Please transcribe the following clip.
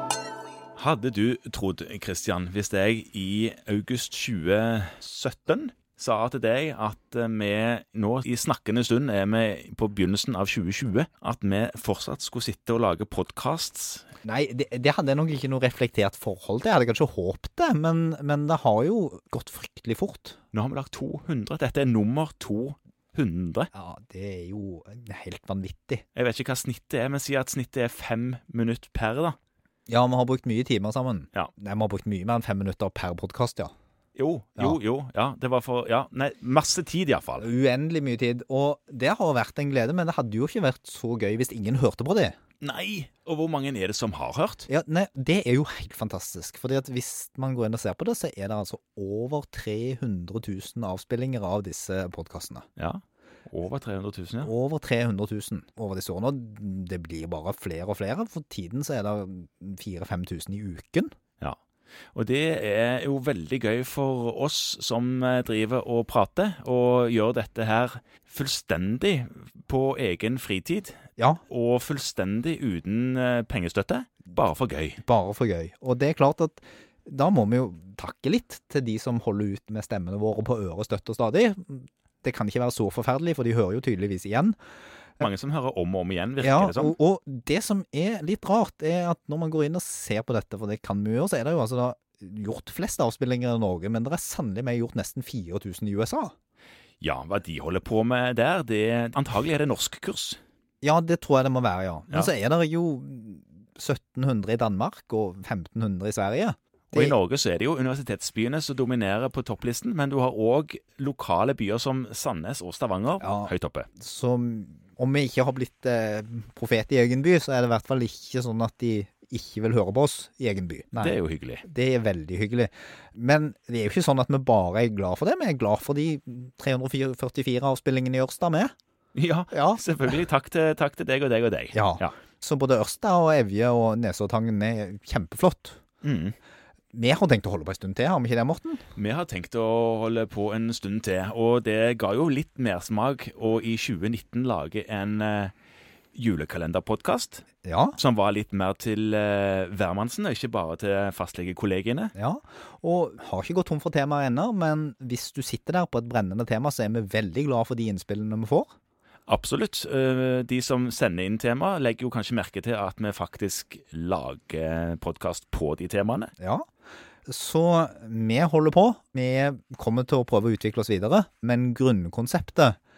Hadde du trodd, Kristian, hvis jeg i august 2017 sa til deg at eh, vi nå i snakkende stund er vi på begynnelsen av 2020, at vi fortsatt skulle sitte og lage podcasts Nei, det, det hadde jeg nok ikke noe reflektert forhold til. Jeg hadde kanskje håpet det, men, men det har jo gått fryktelig fort. Nå har vi lagt 200. Dette er nummer 200. Ja, det er jo helt vanvittig. Jeg vet ikke hva snittet er, men si at snittet er fem minutter per, da. Ja, vi har brukt mye timer sammen. Ja. Nei, vi har brukt mye mer enn fem minutter per podkast, ja. Jo, jo, jo. Ja, det var for Ja, nei, masse tid iallfall. Uendelig mye tid. Og det har vært en glede, men det hadde jo ikke vært så gøy hvis ingen hørte på det. Nei! Og hvor mange er det som har hørt? Ja, nei, Det er jo helt fantastisk. Fordi at hvis man går inn og ser på det, så er det altså over 300 000 avspillinger av disse podkastene. Ja. Over 300 000, ja. Over 300 000 over disse årene. og Det blir bare flere og flere. For tiden så er det 4000-5000 i uken. Ja. Og det er jo veldig gøy for oss som eh, driver og prater, og gjør dette her fullstendig på egen fritid. Ja, Og fullstendig uten eh, pengestøtte. Bare for gøy. bare for gøy. Og det er klart at da må vi jo takke litt til de som holder ut med stemmene våre på øret støtt og stadig. Det kan ikke være så forferdelig, for de hører jo tydeligvis igjen. Mange som hører om og om igjen, virker Ja, det som. og, og det som er litt rart, er at når man går inn og ser på dette, for det kan vi gjøre, så er det jo altså da gjort flest avspillinger i Norge, men det er sannelig mer gjort nesten 4000 i USA. Ja, hva de holder på med der, det Antagelig er det norskkurs. Ja, det tror jeg det må være, ja. Men Ja. så er det jo 1700 i Danmark og 1500 i Sverige. Og i Det- Norge så er det jo universitetsbyene som dominerer på topplisten, men du har òg lokale byer som Sandnes og Stavanger Ja. høyt oppe. Så om vi ikke har blitt eh, profet i egen by, så er det i hvert fall ikke sånn at de ikke vil høre på oss i egen by. Nei. Det er jo hyggelig. Det er veldig hyggelig. Men det er jo ikke sånn at vi bare er glad for det. Vi er glad for de 344 avspillingene i Ørsta med. Ja, Ja. selvfølgelig. Takk til, takk til deg og deg og deg. Ja. Ja. Så både Ørsta og Evje og Nesoddtangen er kjempeflott. Mm. Vi har tenkt å holde på en stund til, har vi ikke det, Morten? Vi har tenkt å holde på en stund til, og det ga jo litt mersmak å i 2019 lage en eh, julekalenderpodkast Ja. som var litt mer til eh, hvermannsen, og ikke bare til fastlegekollegiene. Ja, og har ikke gått tom for temaer ennå, men hvis du sitter der på et brennende tema, så er vi veldig glad for de innspillene vi får. Absolutt. Eh, De som sender inn tema, legger jo kanskje merke til at vi faktisk lager podkast på de temaene. Ja. Så vi holder på. Vi kommer til å prøve å utvikle oss videre, men grunnkonseptet,